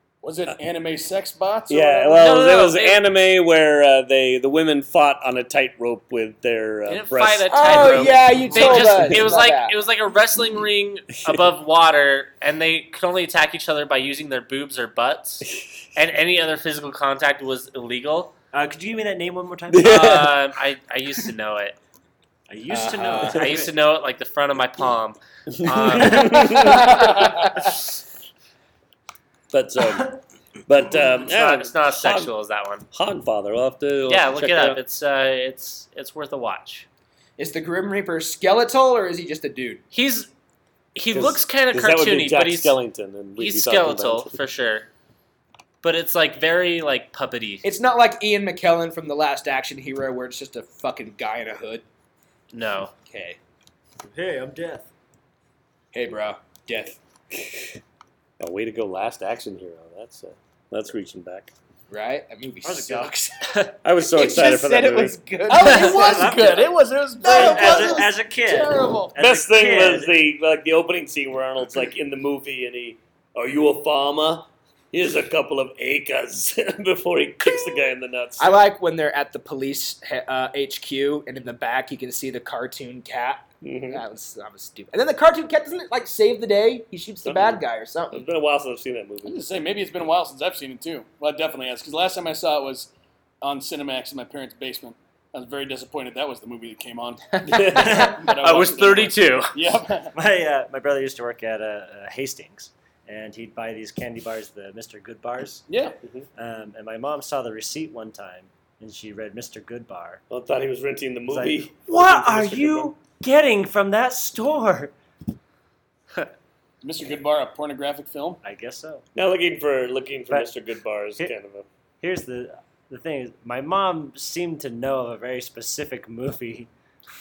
was it anime sex bots? or yeah, whatever? well, No, no, it no, was it- anime where uh, they the women fought on a tightrope with their They uh, didn't breasts. Oh, fight a tightrope. yeah, you They just, it was like it was like a wrestling ring above water, and they could only attack each other by using their boobs or butts, and any other physical contact was illegal. Uh, could you give me that name one more time? um, I I used to know it. I used to know. Uh, that. I used to know it like the front of my palm. Um, uh, but um, but um, it's, yeah, not, it's not as sexual as that one. Hogfather. We'll have to we'll Yeah, have to look check it that up. It's uh, it's it's worth a watch. Is the Grim Reaper skeletal or is he just a dude? He's he 'Cause- looks kind of 'Cause that would be cartoony, Jack but he's Skellington, and we'd be he's talking about- skeletal for sure. But it's like very like puppety. It's not like Ian McKellen from The Last Action Hero where it's just a fucking guy in a hood. No, Okay. hey, I'm death. Hey, bro. Death. Oh, way to go, last action hero. That's uh, that's reaching back. Right? That movie That was a good- sucks. I was so It excited just for that said movie. Oh, It was good. Oh, it was good. It was. It was. As, very a- as good. a, as a kid. terrible. As Best a thing kid. was the like the opening scene where Arnold's like in the movie and he, are you a farmer? Here's a couple of acres before he kicks the guy in the nuts. I like when they're at the police he- uh, HQ, and in the back you can see the cartoon cat. Mhm. That was that was stupid. And then the cartoon cat doesn't it, like save the day. He shoots the bad guy or It's something. been a while since I've seen that I'm movie. just saying, maybe it's been a while since I've seen it too. Well, it definitely has. Because last time I saw it was on Cinemax in my parents' basement. I was very disappointed. That was the movie that came on. But I was watched it anyway. 32. Yep. My uh, my brother used to work at uh, uh, Hastings, and he'd buy these candy bars, the Mr. Good bars. Yeah. Um, and my mom saw the receipt one time, and she read Mr. Good bar. I thought he was renting the like, movie. Looking What for are Mr. Goodbar. you getting from that store? Mr. Goodbar, a pornographic film. I guess so. Now looking for looking for But- Mr. Goodbar is Here- kind of a Here's the the thing: is my mom seemed to know of a very specific movie.